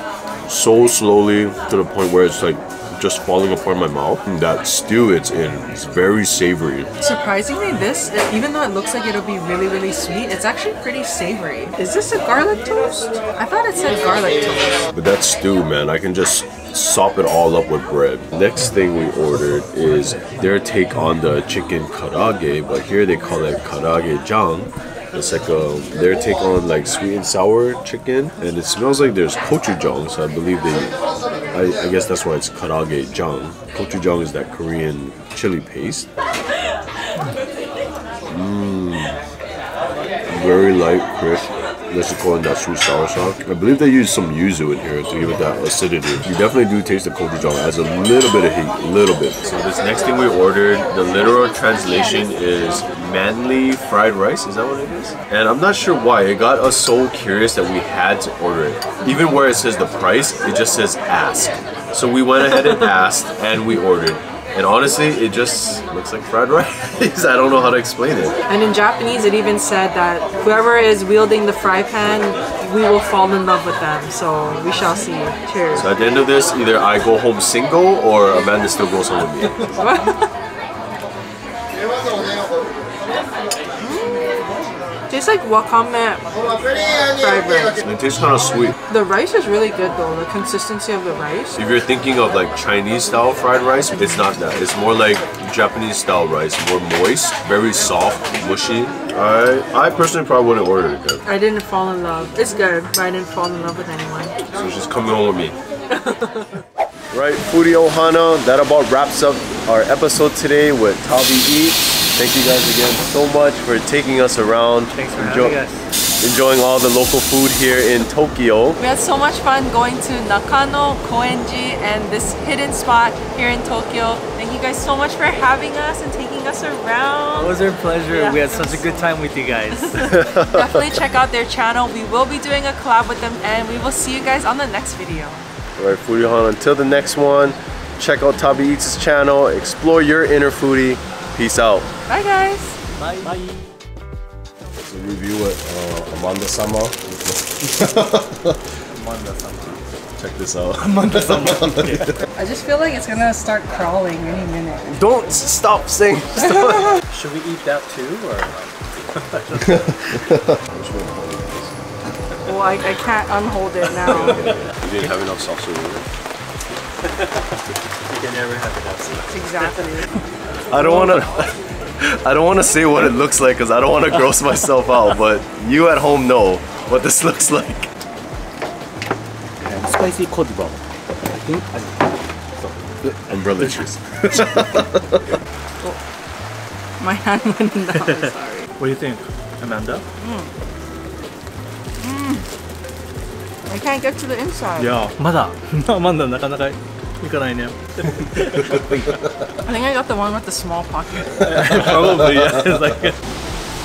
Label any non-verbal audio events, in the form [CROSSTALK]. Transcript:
so slowly to the point where it's like just falling apart in my mouth. That stew it's in is very savory. Surprisingly, this, even though it looks like it'll be really, really sweet, it's actually pretty savory. Is this a garlic toast? I thought it said garlic toast. But that stew, man, I can just sop it all up with bread. Next thing we ordered is their take on the chicken karaage, but here they call it karaage jang. It's like a, their take on like sweet and sour chicken, and it smells like there's gochujang. So I believe they, I, I guess that's why it's karaage jang. Gochujang is that Korean chili paste. Mmm, very light, crisp. Let's just call it uh, that sweet sour sauce. I believe they use some yuzu in here to give it that acidity. You definitely do taste the gochujang. It adds a little bit of heat, a little bit. So this next thing we ordered, the literal translation is manly fried rice. Is that what it is? And I'm not sure why. It got us so curious that we had to order it. Even where it says the price, it just says ask. So we went ahead and [LAUGHS] asked, and we ordered. And honestly, it just looks like fried rice. [LAUGHS] I don't know how to explain it. And in Japanese, it even said that whoever is wielding the fry pan, we will fall in love with them. So we shall see. Cheers. So at the end of this, either I go home single or Amanda still goes home with me. [LAUGHS] Tastes like wakame fried rice. And it tastes kind of sweet. The rice is really good though. The consistency of the rice. If you're thinking of like Chinese style fried rice, it's not that. It's more like Japanese style rice, more moist, very soft, mushy. I I personally probably wouldn't order it again. I didn't fall in love. It's good, but I didn't fall in love with anyone. So she's coming home with me. [LAUGHS] right, Foodie Ohana, that about wraps up our episode today with Tabi Eat. Thank you guys again so much for taking us around. Thanks for Enjoy- having us. Enjoying all the local food here in Tokyo. We had so much fun going to Nakano, Koenji, and this hidden spot here in Tokyo. Thank you guys so much for having us and taking us around. It was our pleasure. Yeah, we had such a good time with you guys. [LAUGHS] [LAUGHS] Definitely check out their channel. We will be doing a collab with them and we will see you guys on the next video. Alright, Foodie Ohana, until the next one, check out TabiEats' channel, explore your inner foodie. Peace out. Bye guys. Bye. Bye. So review it, uh, Amanda Sama. [LAUGHS] Check this out. Amanda Sama. [LAUGHS] I just feel like it's gonna start crawling any minute. Don't stop saying. [LAUGHS] Should we eat that too, or? Well, I, I can't unhold it now. You didn't have enough salsa. Really? [LAUGHS] You can never have enough. exactly. [LAUGHS] I don't want to. [LAUGHS] I don't want to say what it looks like because I don't want to gross myself out. But you at home know what this looks like. And spicy codibo. I think I Umbrella juice. My hand went in the I'm sorry. What do you think, Amanda? Hmm. I can't get to the inside. いや、まだ、まだなかなか行かないね。I think I got the one with the small pocket. Probably, yeah. It's like,